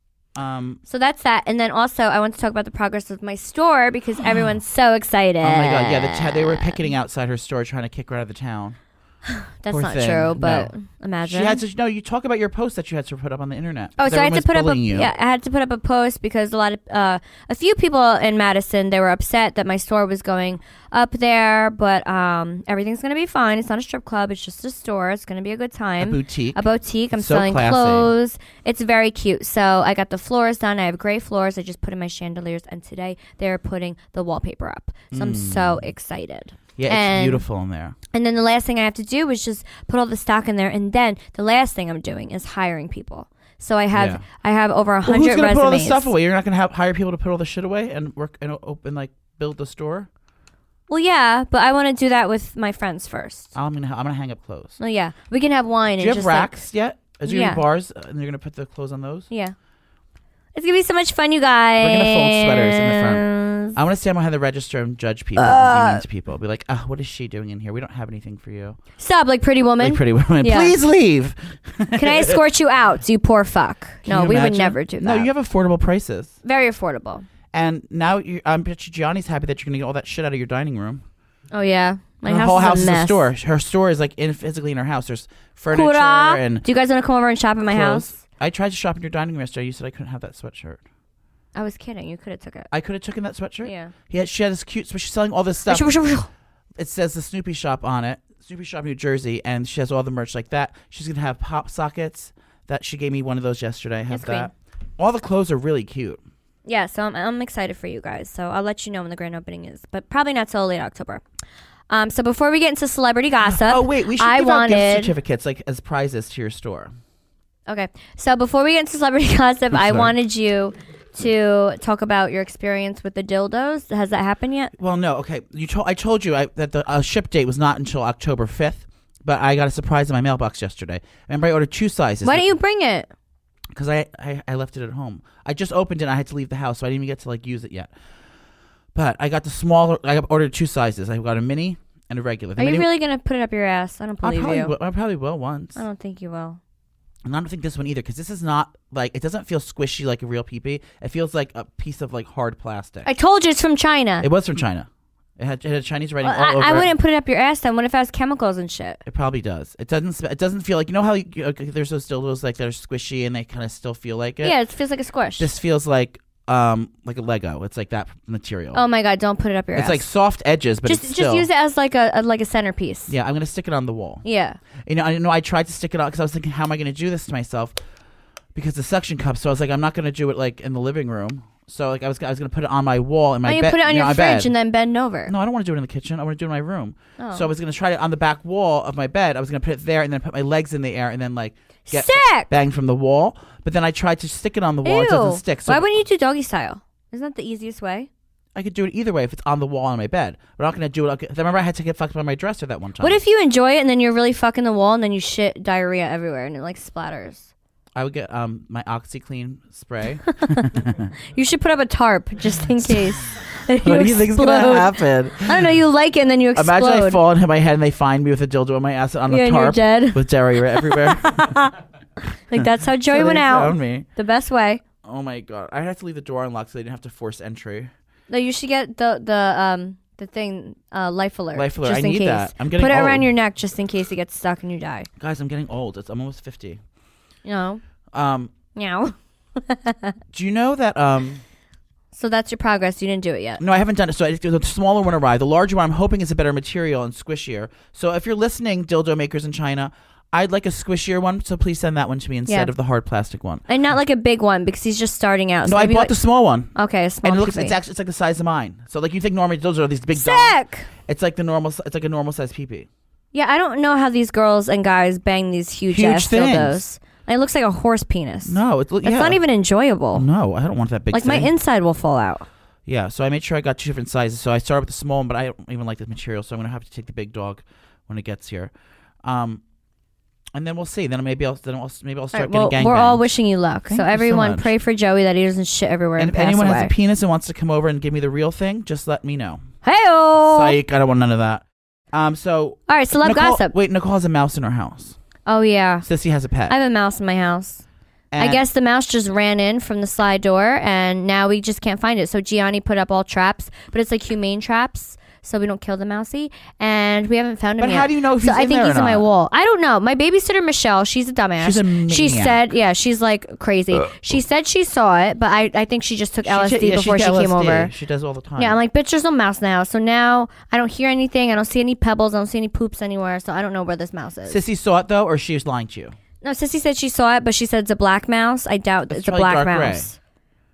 Um, So that's that. And then also, I want to talk about the progress of my store because everyone's so excited. oh my god, yeah, the ta- they were picketing outside her store trying to kick her out of the town. That's poor not thing. true, but No. imagine. She had to no. You talk about your post that you had to put up on the internet. Oh, 'cause so I had to everyone's put up a, bullying you. yeah, I had to put up a post because a lot of uh, a few people in Madison they were upset that my store was going up there, but um, everything's gonna be fine. It's not a strip club; it's just a store. It's gonna be a good a time. boutique. A boutique. I'm It's so selling classy. clothes. It's very cute. So I got the floors done. I have gray floors. I just put in my chandeliers, and today they're putting the wallpaper up. So I'm so excited. Hmm. yeah, it's and- beautiful in there. And then the last thing I have to do is just put all the stock in there. And then the last thing I'm doing is hiring people. So I have Yeah. I have over Well, who's 100 gonna resumes. put all this stuff away? You're not gonna have, hire people to put all the shit away and work and open like build the store. Well, yeah, but I want to do that with my friends first. I'm gonna ha- I'm gonna hang up clothes. Oh yeah, we can have wine and Do you have just like- racks yet? Is there gonna Yeah. be bars uh, and you're gonna put the clothes on those? yeah, it's gonna be so much fun, you guys. fold sweaters in the front. I want to stand behind the register and judge people, and Uh, be mean to people. Be like, ah, what is she doing in here? We don't have anything for you. Stop, like Pretty Woman. Like Pretty Woman, Yeah. please leave. can I escort you out, you poor fuck? Can no, you we would imagine? never do that. No, you have affordable prices, very affordable. and now you, I'm bet you Gianni's happy that you're gonna get all that shit out of your dining room. Oh yeah, my her house whole is house a is mess. a store. Her store is like in physically in her house. There's furniture Kura, and do you guys want to come over and shop at my clothes. house? I tried to shop in your dining room yesterday. You said I couldn't have that sweatshirt. I was kidding. You could have took it. I could have taken that sweatshirt. Yeah. Yeah, she had this cute. So she's selling all this stuff. That's it says the Snoopy Shop on it, Snoopy Shop New Jersey, and she has all the merch like that. She's gonna have pop sockets that she gave me one of those yesterday. I have Yes, queen. that. All the clothes are really cute. Yeah, so I'm, I'm excited for you guys. So I'll let you know when the grand opening is, but probably not till late October. Um, so before we get into celebrity gossip, oh wait, we should I give out gift wanted. certificates like as prizes to your store. okay, so before we get into celebrity gossip, I sorry. wanted you to talk about your experience with the dildos. Has that happened yet? Well, no, okay. You told I told you I, that the uh, ship date was not until October fifth, but I got a surprise in my mailbox yesterday. Remember, I ordered two sizes. Why don't you bring it? because I, I I left it at home. I just opened it. and I had to leave the house, so I didn't even get to like use it yet. But I got the smaller. I ordered two sizes. I got a mini and a regular. The Are you mini- really gonna put it up your ass? I don't I believe probably you. Oh. will, I probably will once. I don't think you will. And I don't think this one either because this is not like it doesn't feel squishy like a real peepee. It feels like a piece of like hard plastic. I told you it's from China. it was from China. It had, it had Chinese writing Well, all over. I, I it. wouldn't put it up your ass then. What if it has chemicals and shit? It probably does. It doesn't. sm- It doesn't feel like you know how you, okay, there's those dildos like that are squishy and they kind of still feel like it. Yeah, it feels like a squish. This feels like um like a Lego. It's like that material. oh my god, don't put it up your it's ass. like soft edges, but just it's just still. use it as like a, a like a centerpiece. Yeah, I'm gonna stick it on the wall. Yeah. You know, I know I tried to stick it out because I was thinking, how am I gonna do this to myself? Because the suction cup. So I was like, I'm not gonna do it like in the living room. So like I was I was gonna put it on my wall in my oh, you bed. put it on you your know, my fridge bed. and then bend over. No, I don't want to do it in the kitchen. I want to do it in my room. Oh. So I was gonna try it on the back wall of my bed. I was gonna put it there and then put my legs in the air and then like get Sick! bang from the wall. But then I tried to stick it on the wall. It doesn't Ew. stick. So Why wouldn't you do doggy style? Isn't that the easiest way? I could do it either way if it's on the wall on my bed. But I'm not gonna do it. Like, I remember I had to get fucked by my dresser that one time. What if you enjoy it and then you're really fucking the wall and then you shit diarrhea everywhere and it like splatters? I would get um my OxyClean spray? You should put up a tarp just in case. what explode. happen? I don't know. You like it and then you explode. Imagine I fall and hit my head and they find me with a dildo in my ass on Yeah, a and you're tarp dead. with diarrhea everywhere. Like that's how Joey They went out. found me. The best way. Oh my god! I had to leave the door unlocked so they didn't have to force entry. No, you should get the the um the thing uh, life alert. Life alert, Just I in need case. that. I'm getting put it around old. your neck just in case it gets stuck and you die. Guys, I'm getting old. It's, I'm almost fifty. You know. Um, Meow. do you know that um So that's your progress. You didn't do it yet. No, I haven't done it. So I- the smaller one arrived. The larger one, I'm hoping, is a better material and squishier. So if you're listening, dildo makers in China, I'd like a squishier one. So please send that one to me instead Yeah. of the hard plastic one. And not like a big one because he's just starting out. So No, I maybe bought like- the small one. Okay, a small and it looks peepee. it's actually it's like the size of mine. So like you think normally dildos are these big dogs. Sick! It's like the normal. It's like a normal size peepee. Yeah, I don't know how these girls and guys bang these huge, Huge ass things. dildos. It looks like a horse penis. No, it, It's not even enjoyable. No, I don't want that big. like my thing. inside will fall out. Yeah, so I made sure I got two different sizes. So I started with the small one, but I don't even like the material, so I'm gonna have to take the big dog when it gets here. Um, and then we'll see. Then maybe I'll then I'll, maybe I'll All start right, well, getting gang. we're all wishing you luck. Thank so you so everyone, much. pray for Joey that he doesn't shit everywhere And and, if pass anyone away. has a penis and wants to come over and give me the real thing, just let me know. Hey-o! Psych, I don't want none of that. Um, so All right, celeb Nicole- gossip. Wait, Nicole has a mouse in her house. Oh yeah, Sissy has a pet. I have a mouse in my house. I And- guess the mouse just ran in from the slide door, and now we just can't find it. So Gianni put up all traps, but it's like humane traps, so we don't kill the mousey, and we haven't found him But yet. how do you know if so he's I in think there he's or in my not? wall. I don't know. My babysitter Michelle, she's a dumbass. She's a she maniac. said, yeah, she's like crazy. She said she saw it, but I, I think she just took LSD ta- yeah, before she ta- came LSD. over. She does all the time. Yeah, I'm like, bitch, there's no mouse now. So now I don't hear anything. I don't see any pebbles. I don't see any poops anywhere. So I don't know where this mouse is. Sissy saw it though, or she was lying to you. no, Sissy said she saw it, but she said it's a black mouse. I doubt that It's it's a probably black dark gray. mouse.